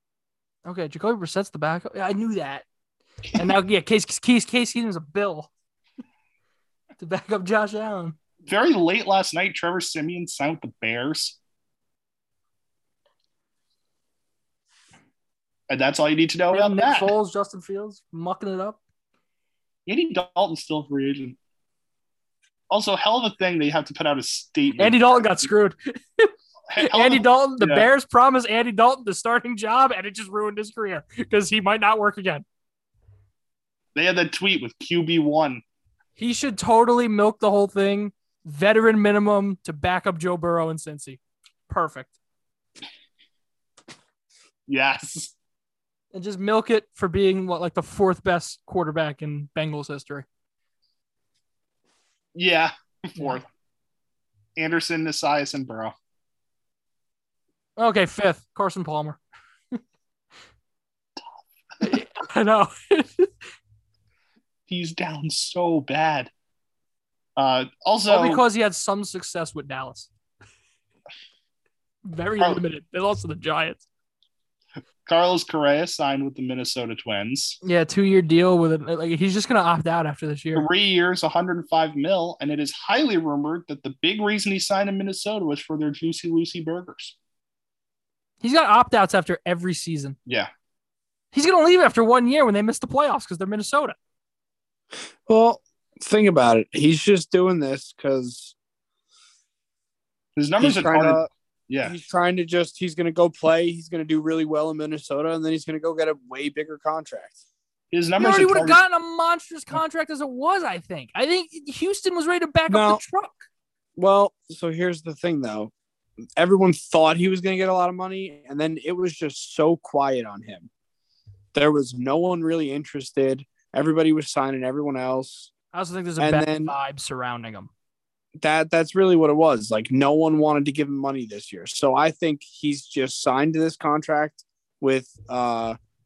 Okay, Jacoby Brissett's the backup. Yeah, I knew that. And now, yeah, Case Case Case Keenum's a bill to back up Josh Allen. Very late last night, Trevor Simeon signed with the Bears. And that's all you need to know about Nick that. Foles, Justin Fields, mucking it up. Andy Dalton's still a free agent. Also, hell of a thing they have to put out a statement. Andy Dalton got screwed. Hell of a- Andy Dalton, the Oh, yeah. Bears promised Andy Dalton the starting job, and it just ruined his career because he might not work again. They had that tweet with QB one. He should totally milk the whole thing, veteran minimum to back up Joe Burrow and Cincy. Perfect. Yes, And just milk it for being what, like the fourth best quarterback in Bengals history. yeah, fourth. Anderson, Nasias, and Burrow. Okay, fifth, Carson Palmer. I know. He's down so bad. Uh, also, All because he had some success with Dallas. very Oh. limited. They lost to the Giants. Carlos Correa signed with the Minnesota Twins. Yeah, two year deal with it. Like he's just gonna opt out after this year. Three years, 105 mil, and it is highly rumored that the big reason he signed in Minnesota was for their Juicy Lucy burgers. He's got opt outs after every season. Yeah, He's gonna leave after one year when they miss the playoffs because they're Minnesota. Well, think about it. He's just doing this because his he's numbers are trying hard. to. yeah, He's trying to just. He's going to go play. He's going to do really well in Minnesota, and then he's going to go get a way bigger contract. his He numbers already are would have targeted- gotten a monstrous contract as it was. I think. I think Houston was ready to back No. up the truck. Well, so here's the thing, though. Everyone thought he was going to get a lot of money, and then it was just so quiet on him. There was no one really interested. Everybody was signing everyone else. I also think there's a And bad then- vibe surrounding him. That that's really what it was. Like no one wanted to give him money this year. So I think he's just signed to this contract with uh